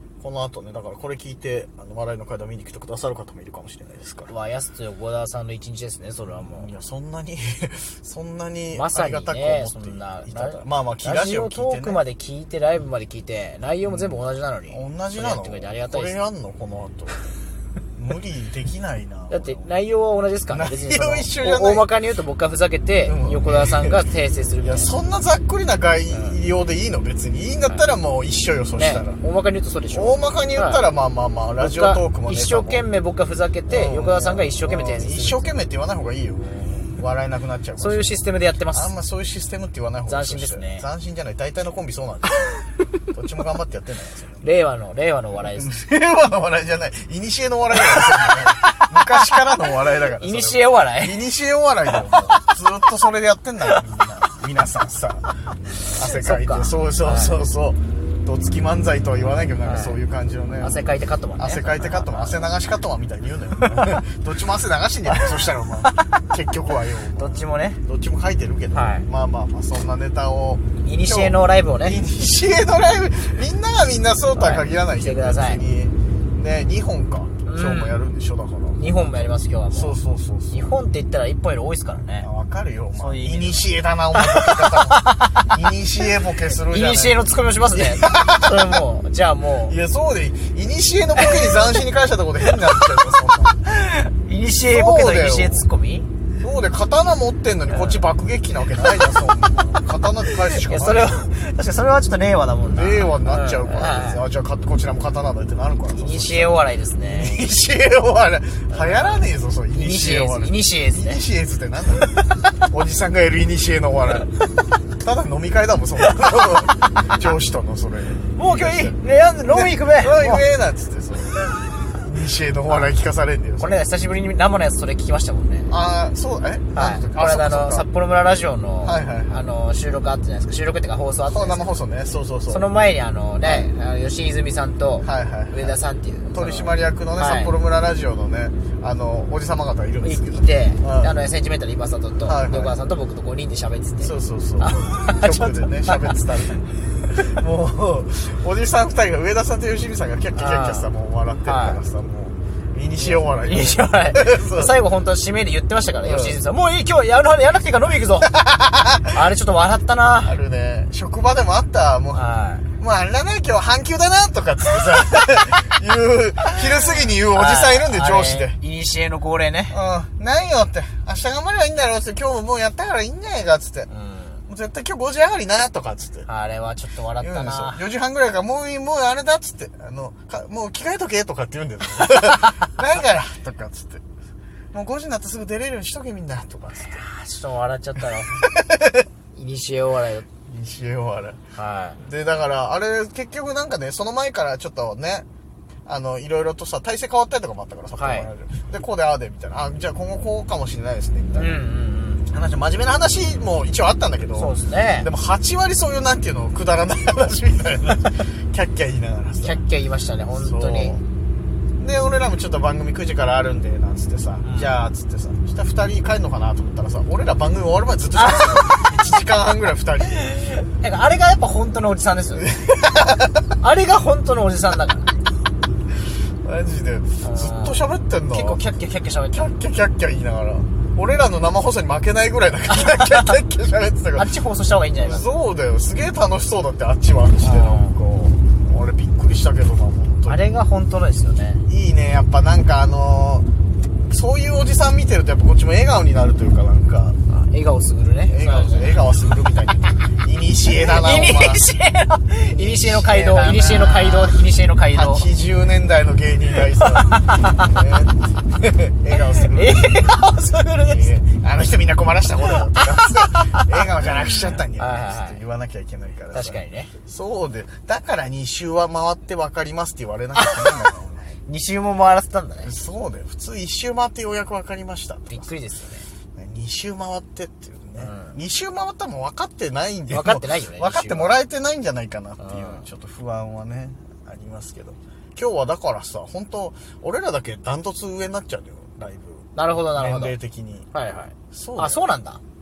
この後ね、だからこれ聞いて、あの、笑いの階段見に来てくださる方もいるかもしれないですから。は、やすと横田さんの一日ですね、それはも。いうや、そんなに、 そんなに、まさにありがたくね、思そっていんなただ、。まあまあ、ラジオトークまで。で聞いて、ライブまで聞いて、内容も全部同じなのに。同じそれなやっのてくれてありがたいこれです。やんのこの後。無理できないな。だって俺内容は同じで すから内容その一緒じゃないお大まかに言うと僕がふざけて、うん横田さんが訂正するみいや、たいな。そんなざっくりな概要でいいの別に。いいんだったらもう一緒よ、そしたら。ね、大まかに言うとそうでしょ。大まかに言ったはいら、まあまあまあ、ラジオトークも一生懸命命僕がふざけて、横田さんが一生懸命訂正する。一生懸命って言わない方がいいよ。笑えなくなっちゃうからそういうシステムでやってまあすん。まそういうシステムって言わない方がいい。斬新ですね斬新じゃない。大体のコンビそうなん ですよ。どっちも頑張ってやってんだよ、それ令和の、令和のお笑いです。 令和の笑いじゃない。いにしえの笑いだから。 昔からの笑いだから。いにしえお笑いいにしえお笑いだよ。もうずっとそれでやってんだよ、みんな。皆さんさ。汗かいそっかて。そうそうそうそう。どつき漫才とは言わないけど、なんかそういう感じのね。汗かいてカットマンね。汗かいてカットマン、汗流しカットマンみたいに言うのよ。どっちも汗流してんじゃん。そしたらお前、結局はよ。どっちもね、どっちも書いてるけど、はいまあまあまあ、そんなネタを。いにしえのライブをねいにしえのライブ、みんながみんなそうとは限らないけど、はい来てください別にね、2本か。今日もやるんでしょ、だから。 2本もやります、今日はもう。そうそうそうそう。日本って言ったら1本より多いですからねあ。わかるよ、おそう前。いう意味いでにしえだな、お前の方 も。いにしえボケするいじゃん。にしえのツッコミをしますね。それもう、じゃあもいや、そうでいい。いにしえのボケに斬新に返したとこで変になっちゃうよ、そんな。う、いにしえボケそうとだよいにしえツッコミそうで、刀持ってんのにこっち爆撃機なわけないじゃん、そんな。刀で返すしいかや、ない。それは、確かにそれはちょっと令和だもんな。令和になっちゃうから、うんはいあじゃあかこちらも刀だってなるからさいにしえお笑いですね。いにしえお笑い流行らねえぞそういいににししええおです笑ね。いいにしえですいねに。しえずってなんだろうおじさんがいるいにしえのお笑いただ飲み会だもんそんな 上司とのそれもう今日いいレアンズ、ロンウィークめロン行くもうべなんつって そういにしえのお笑い聞かされんだよこれね、久しぶりに生のやつそれ聞きましたもんね。ああそうえはい。こ何の時れあの、そっかそっ札幌村ラジオの、はいはいあの、収録あったじゃないですか。収録っていうか放送あったじかゃないですか生放送ねそうそうそうその前にあのね、あの吉井泉さんはといはいはい上田さんっていう、取締役のね、はい札幌村ラジオのねあのおじ様方がいるんいですけどいて、うんあのセンチメンタル今里とはいはい横田さんと僕と5人で喋ってて、そうそうそうあ。 局でね、ちょっと喋ってたん だもう、おじさん二人が、上田さんと吉見さんがキャッキャキャッキャさ、あーもう笑ってるからさ、もう、いにしよう笑い。いいじゃない そう最後本当締めで言ってましたから、うん吉井泉さんもういい今日やるやらなくていいから飲み行くぞあれちょっと笑ったなあるね。職場でもあった、もう、はもうあれだね、今日半休だな、とかっつってさ、 言う、昼過ぎに言うおいじさんいるんで、は上司で。あれいにしえの恒例ね、うん、ないよって、明日頑張ればいいんだろうって、今日ももうやったからいいんじゃないか、つって。うん、もう絶対今日5時上がりな、とかっつって。あれはちょっと笑言っうたんですよな。 4時半ぐらいから、もういい、もうあれだっつって、あの、かもう着替えとけとかって言うんだ よ。ないからとかっつって。もう5時になってすぐ出れるようにしとけみんなとかっつって。あちょっと笑っちゃったないにしえお笑いを西へ終わる。はいで、だから、あれ、結局なんかね、その前からちょっとね、あの、いろいろとさ、体制変わったりとかもあったからさ、はいこうで、こうでああで、みたいな。あ、じゃあ今後こうかもしれないですね、みたういんうんな。うん話、真面目な話も一応あったんだけど。そうですねでも8割そういうなんていうの、くだらない話みたい な。キャッキャ言いながらさ。キャッキャ言いましたね本当にそうで俺らもちょっと番組9時からあるんでなんつってさ、うんじゃあつってさそしたら2人帰んのかなと思ったらさ俺ら番組終わるまでずっと喋 ってた1時間半ぐらい2人でなんかあれがやっぱ本当のおじさんです よね。あれが本当のおじさんだから。マジでずっと喋ってんの結構キキャッキャキャッキャ喋ャっちゃう。ッキャキャッキャ言いながら俺らの生放送に負けないぐらいなんかキャッキャキャッキャ喋ってたかあらっち放送した方がいいんじゃないかな。そうだよすげえ楽しそうだってあっちはあっちでなんか俺びっくりしたけどな本当あにれが本当のですよね。いいねやっぱなんかあのーそういうおじさん見てるとやっぱこっちも笑顔になるというかなんかあ笑顔すぐるね。笑顔すで笑顔するみたいに。いにしえだな、お前。いにしえの、いにしえの街いにしえだ 道、ないにしえの街道、いにしえの街道。 80年代の芸人がいそう。ね笑顔する。笑顔すぐるです。えー あの人みんな困らした俺だと か笑顔じゃなくしちゃったんやはいはいはいちょっと言わなきゃいけないからさ確かにね。そうでだから2周は回って分かりますって言われなきゃいけないんだから二周も回らせたんだね俺。そうだよ普通1周回ってようやく分かりましたびっくりですよね。 2周回ってっていうね、う二2周回ったも分かってないんで分かってないよねもう分かってもらえてないんじゃないかなっていううんちょっと不安はねありいますけど。今日はだからさ、本当俺らだけダントツ上になっちゃうのよ、ライブ。なるほど、なるほ年ど。齢的に。はいはい。そうだよあ、そうなんだ。